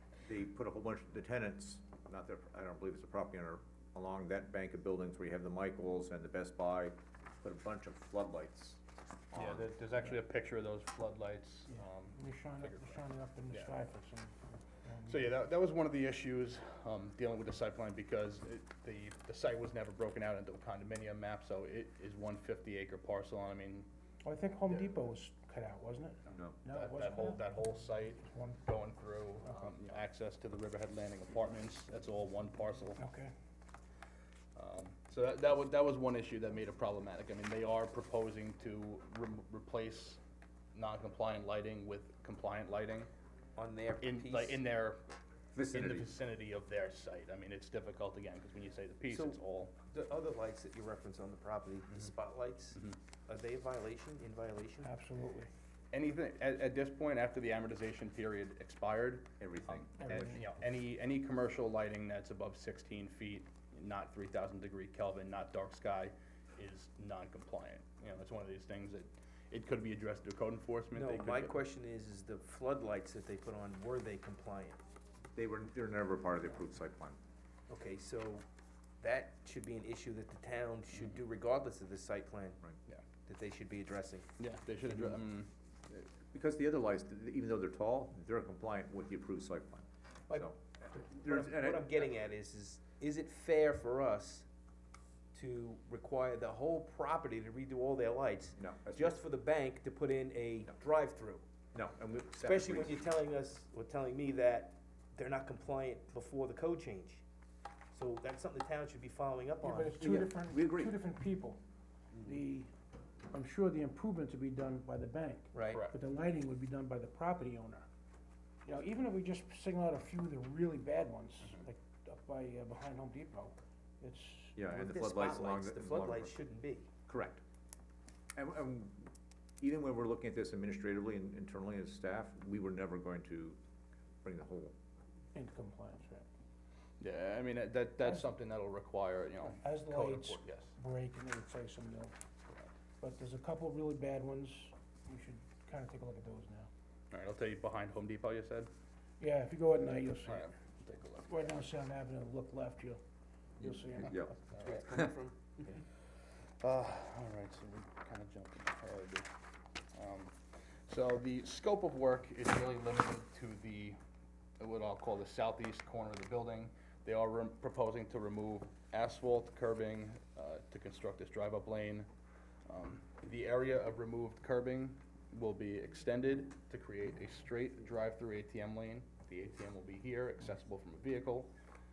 they put a whole bunch, the tenants, not their, I don't believe it's a property owner, along that bank of buildings where you have the Michaels and the Best Buy, put a bunch of floodlights on. Um, Yeah, there, there's actually a picture of those floodlights, Yeah. um, They're shining, figure they're it shining up in the Yeah. sky for some. So yeah, that, that was one of the issues, um, dealing with the site plan because it, the, the site was never broken out into a condominium map, so it is one fifty acre parcel, and I mean, Well, I think Home Yeah. Depot was cut out, wasn't it? No, No, it that, that wasn't Uh-huh. cut whole, out. that whole site It's one, going through, Okay. um, access to the Riverhead Landing Apartments, that's all one parcel. okay. Um, So that, that was, that was one issue that made it problematic. I mean, they are proposing to rem- replace non-compliant lighting with compliant lighting on their in, piece. like, in their, in the vicinity. vicinity of their site. I mean, it's difficult again, because when you say the piece, So- it's all. The other lights that you reference on the property, the spotlights, are they a violation, in violation? Absolutely. Anything, at, at this point, after the amortization period expired. Everything. um, And, Everything. you know, any, any commercial lighting that's above sixteen feet, not three thousand degree Kelvin, not dark sky, is non-compliant. You know, that's one of these things that, it could be addressed through code enforcement. No, they could my get- question is, is the floodlights that they put on, were they compliant? They were, they were never part of the approved site plan. Okay, so that should be an issue that the town should do regardless of the site plan, Yeah, that they should be addressing. yeah, they should address, I mean, Uh, Because the other lights, th- even though they're tall, they're compliant with the approved site plan, But- so. What there's- I'm, and e- what I- I'm getting at is, is, is it fair for us to require the whole property to redo all their lights? No, that's- Just for the bank to put in a drive-through? No, and we. that Especially when agrees. you're telling us, or telling me that they're not compliant before the code change. So that's something the town should be following up Yeah, on. but it's two yeah, different, we agree. two different people. Mm-hmm. The, I'm sure the improvements would be done by the bank. Right. Correct. But the lighting would be done by the property owner. You know, even if we just single out a few of the really bad ones, Mm-hmm. like up by, uh, behind Home Depot, it's, Yeah, With and the their floodlights along the. spotlights, The along the- floodlights shouldn't be. Correct. And, and even when we're looking at this administratively and internally as staff, we were never going to bring the whole, in compliance, right? yeah, I mean, that- that, that's something that'll require, you know, As the code lights enforcement, yes. break and they replace them, they'll, but there's a couple of really bad ones, we should kinda take a look at those now. All right, I'll tell you behind Home Depot, you said? Yeah, if you go at night, you'll see All right, it. take a look. Right down Sound Avenue, look left, you'll, you'll see it. yeah. That's where it's coming from. Uh, all right, so we kind of jumped ahead. Um, So the scope of work is really limited to the, what I'll call the southeast corner of the building. They are rem- proposing to remove asphalt curbing uh, to construct this drive-up lane. Um, The area of removed curbing will be extended to create a straight drive-through ATM lane. The ATM will be here, accessible from a vehicle,